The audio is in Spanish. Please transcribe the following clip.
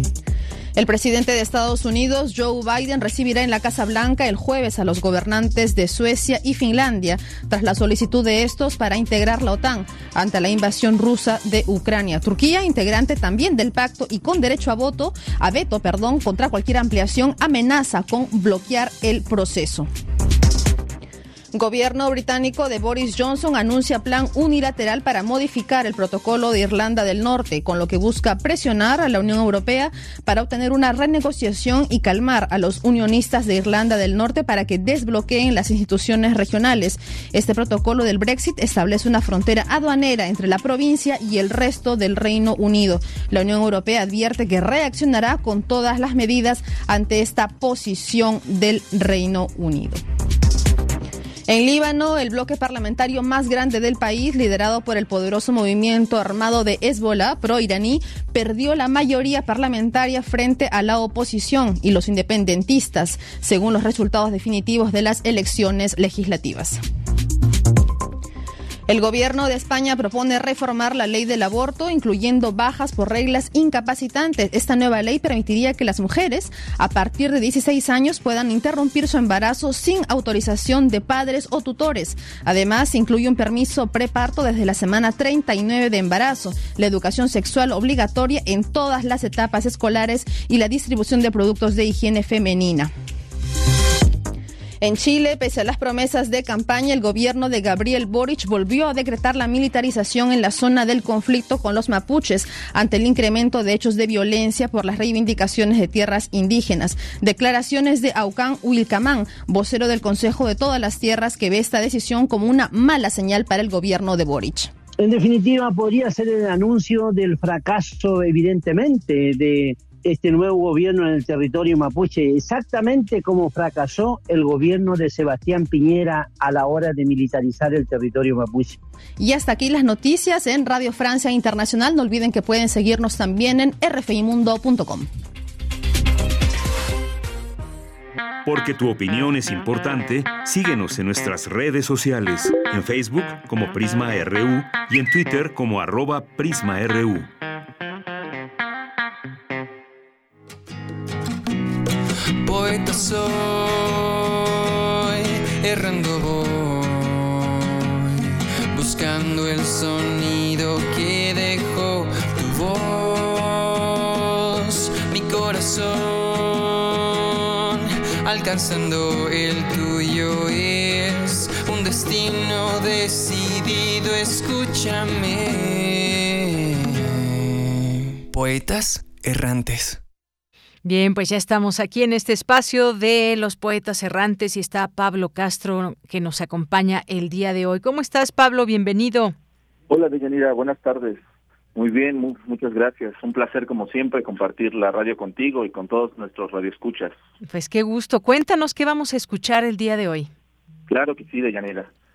El presidente de Estados Unidos, Joe Biden, recibirá en la Casa Blanca el jueves a los gobernantes de Suecia y Finlandia tras la solicitud de estos para integrar la OTAN ante la invasión rusa de Ucrania. Turquía, integrante también del pacto y con derecho a voto, a veto, perdón, contra cualquier ampliación, amenaza con bloquear el proceso. Gobierno británico de Boris Johnson anuncia plan unilateral para modificar el protocolo de Irlanda del Norte, con lo que busca presionar a la Unión Europea para obtener una renegociación y calmar a los unionistas de Irlanda del Norte para que desbloqueen las instituciones regionales. Este protocolo del Brexit establece una frontera aduanera entre la provincia y el resto del Reino Unido. La Unión Europea advierte que reaccionará con todas las medidas ante esta posición del Reino Unido. En Líbano, el bloque parlamentario más grande del país, liderado por el poderoso movimiento armado de Hezbollah pro-iraní, perdió la mayoría parlamentaria frente a la oposición y los independentistas, según los resultados definitivos de las elecciones legislativas. El gobierno de España propone reformar la ley del aborto, incluyendo bajas por reglas incapacitantes. Esta nueva ley permitiría que las mujeres, a partir de 16 años, puedan interrumpir su embarazo sin autorización de padres o tutores. Además, incluye un permiso preparto desde la semana 39 de embarazo, la educación sexual obligatoria en todas las etapas escolares y la distribución de productos de higiene femenina. En Chile, pese a las promesas de campaña, el gobierno de Gabriel Boric volvió a decretar la militarización en la zona del conflicto con los mapuches ante el incremento de hechos de violencia por las reivindicaciones de tierras indígenas. Declaraciones de Aucán Wilcamán, vocero del Consejo de todas las Tierras, que ve esta decisión como una mala señal para el gobierno de Boric. En definitiva, podría ser el anuncio del fracaso, evidentemente, de este nuevo gobierno en el territorio mapuche, exactamente como fracasó el gobierno de Sebastián Piñera a la hora de militarizar el territorio mapuche. Y hasta aquí las noticias en Radio Francia Internacional. No olviden que pueden seguirnos también en rfimundo.com. Porque tu opinión es importante, síguenos en nuestras redes sociales, en Facebook como Prisma RU y en Twitter como arroba PrismaRU. Poeta soy, errando voy, buscando el sonido que dejó tu voz, mi corazón, alcanzando el tuyo es un destino decidido, escúchame. Poetas errantes. Bien, pues ya estamos aquí en este espacio de los poetas errantes y está Pablo Castro que nos acompaña el día de hoy. ¿Cómo estás, Pablo? Bienvenido. Hola, Deyanira. Buenas tardes. Muy bien, muchas gracias. Un placer, como siempre, compartir la radio contigo y con todos nuestros radioescuchas. Pues qué gusto. Cuéntanos qué vamos a escuchar el día de hoy. Claro que sí, Deyanira.